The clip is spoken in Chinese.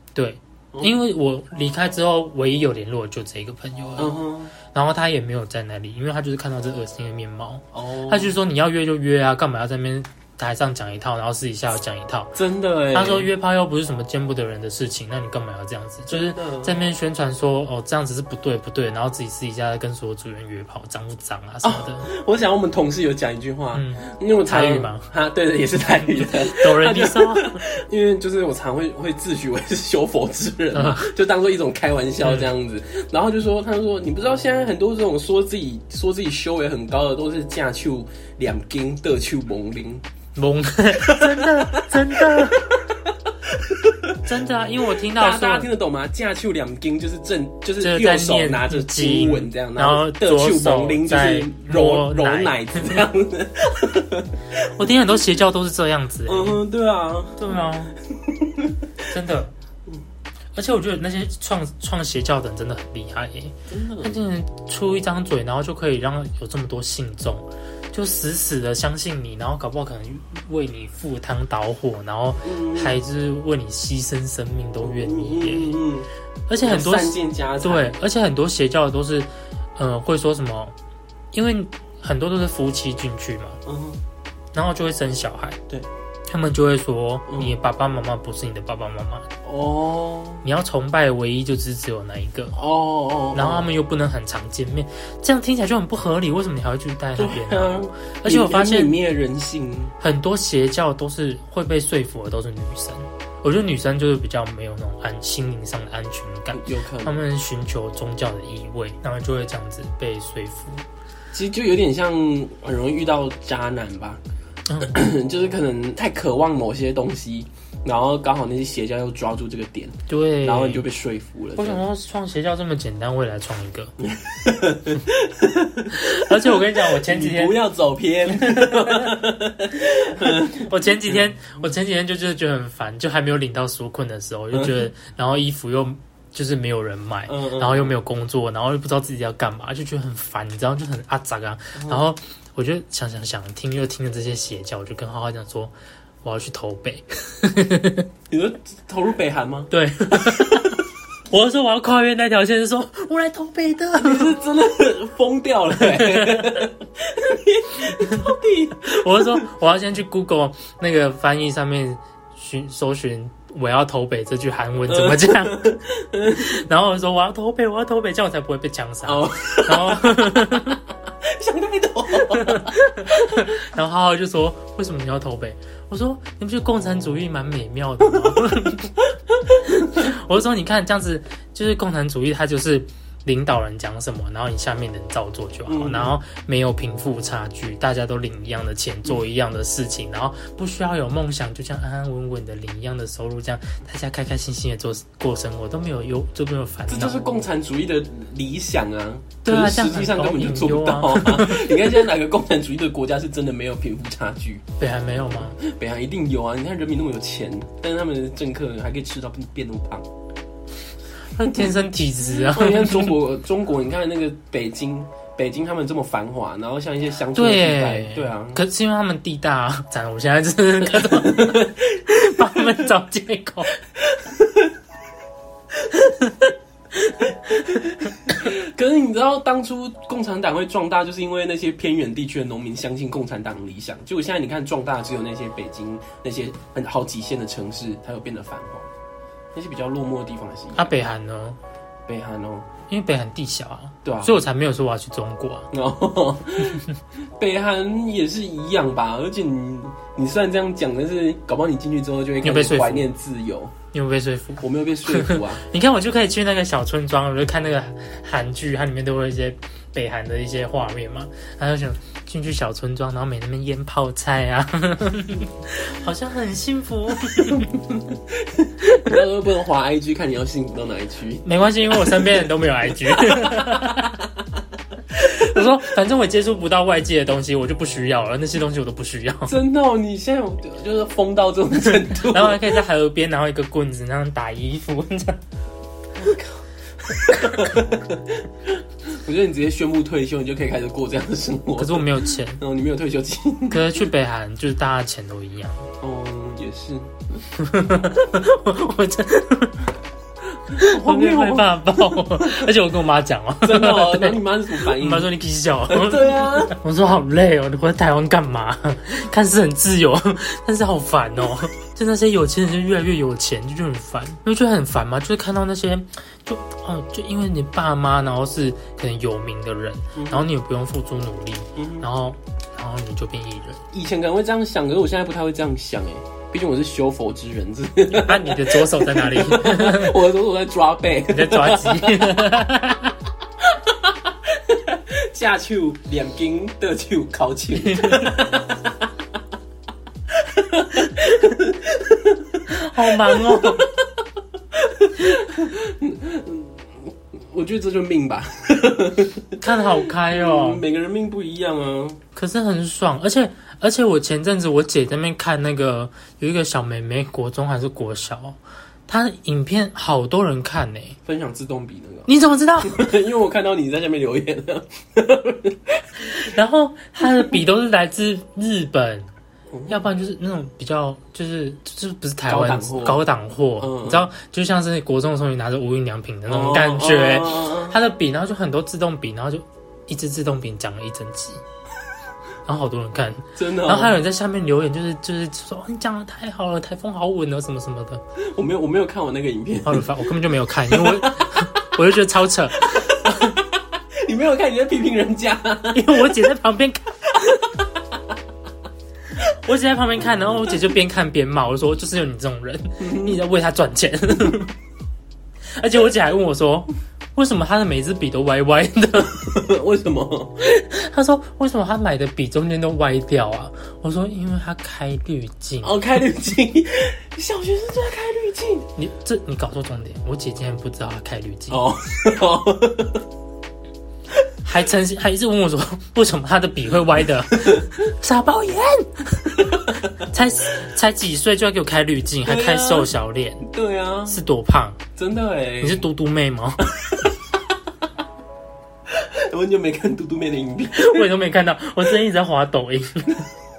对，嗯因为我离开之后，唯一有联络的就这一个朋友而已。嗯哼，然后他也没有在那里，因为他就是看到这恶心的面貌，哦，他就说你要约就约啊，干嘛要在那边台上讲一套，然后私底下要讲一套？真的哎，他说约炮又不是什么见不得人的事情，那你干嘛要这样子？就是真的在那边宣传说哦这样子是不对不对，然后自己私底下跟所有组员约炮，脏不脏啊什么的，我想我们同事有讲一句话，嗯，因为我常台语吗？嗯啊，对的，也是台语的。抖人地 骚，因为就是我常会会自诩为是修佛之人嘛，嗯就当做一种开玩笑这样子。然后就说，他就说，你不知道现在很多这种说自己说自己修为很高的，都是嫁去两斤的去蒙林。懵，真的 真的真的啊，因为我听大到家说大家听得懂吗？架丘两斤就是正就是就是右在手念拿着经经文这样，然后的左丘手蒙林就在是揉摸揉奶奶子这样子。我听很多邪教都是这样子、欸。嗯哼，对啊，对啊， 真的。而且我觉得那些创创邪教的人真的很厉害耶，真他的竟然出一张嘴，然后就可以让有这么多信众，就死死的相信你，然后搞不好可能为你赴汤蹈火，然后还就是为你牺牲生命都愿意耶。嗯嗯，而且很多散尽家财，对，而且很多邪教的都是，呃，会说什么，因为很多都是夫妻进去嘛，嗯哼，然后就会生小孩，对，他们就会说嗯你爸爸妈妈不是你的爸爸妈妈，哦你要崇拜唯一就只只有那一个，哦哦，然后他们又不能很常见面，这样听起来就很不合理。为什么你还会继续待在对那边呢、啊，而且我发现泯灭人性。很多邪教都是会被说服的，都是女生。我觉得女生就是比较没有那种安心灵上的安全感，有可他能，们寻求宗教的意味，然后就会这样子被说服。其实就有点像很容易遇到渣男吧，嗯， 就是可能太渴望某些东西，然后刚好那些邪教又抓住这个点，对。然后你就被说服了。我想说，创邪教这么简单，我也来创一个。 而且我跟你讲，我前几天你不要走偏，我前几天，我前几天就就是觉得很烦，就还没有领到纾困的时候，我就觉得，然后衣服又就是没有人买，嗯嗯然后又没有工作，然后又不知道自己要干嘛，就觉得很烦，你知道，就很阿杂啊。嗯然后我就想想想听，又听了这些邪教，我就跟浩浩讲说。我要去投北， 你说投入北韩吗？对，我就说我要跨越那条线，就说我来投北的，是真的疯掉 了、欸，你到底 我是说，我要先去 Google 那个翻译上面寻搜寻“我要投北”这句韩文怎么讲，然后我说我要投北，我要投北，这样我才不会被枪杀。哦，然后，想太多。然后浩浩就说：“为什么你要投北？”我说：“你不觉得共产主义蛮美妙的吗？” 我就说：“你看这样子，就是共产主义，它就是。”领导人讲什么，然后你下面的人照做就好，嗯然后没有贫富差距，大家都领一样的钱，做一样的事情，然后不需要有梦想，就这样安安稳稳的领一样的收入，这样大家开开心心的做过生活，都没有忧，都没有烦这恼就。是共产主义的理想啊，对啊可是实际上根本就做不到啊！ 你看现在哪个共产主义的国家是真的没有贫富差距？北韩没有吗？北韩一定有啊！你看人民那么有钱，但是他们的政客还可以吃到变那么胖。他天生体质啊。那你看中国，中国你看那个北京，北京他们这么繁华，然后像一些乡村的地带对，，对啊，可是因为他们地大、啊，咱我现在就是 各种帮他们找借口。可是你知道当初共产党会壮大，就是因为那些偏远地区的农民相信共产党的理想。结果现在你看壮大，只有那些北京那些很好几线的城市才有变得繁华，那些比较落寞的地方还是一样啊，北韩呢？北韩哦，因为北韩地小啊，对啊所以，我才没有说我要去中国啊。然后北韩也是一样吧。而且你你虽然这样讲，但是搞不好你进去之后就会你有被开说始服怀念自由。你有没有被说服？我没有被说服啊， 你看，我就可以去那个小村庄，我就看那个韩剧，它里面都会有一些北韩的一些画面嘛。然后就想进去小村庄，然后每那边腌泡菜啊， 好像很幸福。那都不能滑 IG 看你要幸福到哪里去。没关系，因为我身边人都没有 IG。我说，反正我接触不到外界的东西，我就不需要了，那些东西我都不需 要。真的、哦，你现在有就是疯到这种程度，然后还可以在河边拿一个棍子那样打衣服，这样我觉得你直接宣布退休，你就可以开始过这样的生活。可是我没有钱，然后你没有退休金，可是去北韩就是大家钱都一样。哦，也是， 我真荒的谬会怕爆，而且我跟我妈讲 哦， 真的、哦。然后你妈是什么反我应？妈说你可以 笑。 对啊，我说好累哦，你回台湾干嘛？ 看似很自由， 但是好烦哦。 就那些有钱人就越来越有钱，就觉得很烦，因为觉得很烦嘛，就是看到那些就哦，就因为你爸妈然后是可能有名的人，然后你也不用付出努力，然后然后你就变艺人。 以前可能会这样想，可是我现在不太会这样想哎。毕竟我是修佛之人， 这那、啊你的左手在哪里？ 我的左手在抓背，你在抓鸡。架手、两筋、的手、烤 手。 好忙哦。我觉得这就是命吧， 看得好开哦嗯，，每个人命不一样啊。可是很爽，而且而且我前阵子我姐在那边看那个有一个小妹妹，国中还是国小，她的影片好多人看呢、分享自动笔那你怎么 知道？个，因为我看到你在下面留言了。然后她的笔都是来自日本，要不然就是那种比较就是就是不是台哦湾高档货高档货，嗯你知道，就像是国中的时候你拿着无印良品的那种感觉，哦她的笔，然后就很多自动笔，然后就一支自动笔讲了一整集，然后好多人看。真的哦、然后还有人在下面留言，就是就是说哦你讲的太好了，台风好稳哦，什么什么的。我没有我没有看我那个影片， 好了，反我根本就没有看，因为我 我就觉得超扯，你没有看你在批评人家。因为我姐在旁边看。我姐在旁边看，然后我姐就边看边骂，我说就是有你这种人，你在为他赚钱。 而且我姐还问我说，为什么她的每支笔都歪歪的？为什么？她说为什么她买的笔中间都歪掉啊？我说因为她开滤镜。哦，开滤镜， 小学生就在开滤镜你这你搞错重点，我姐竟然不知道她开滤镜。 哦。哦，还 曾还一直问我说，为什么他的笔会歪的？傻包眼， 才才几岁就要给我开滤啊镜，还开瘦小脸，对啊，是多胖？真的哎你，是嘟嘟妹吗？ 我很久没看嘟嘟妹的影片，我也都没看到，我最近一直在滑抖音。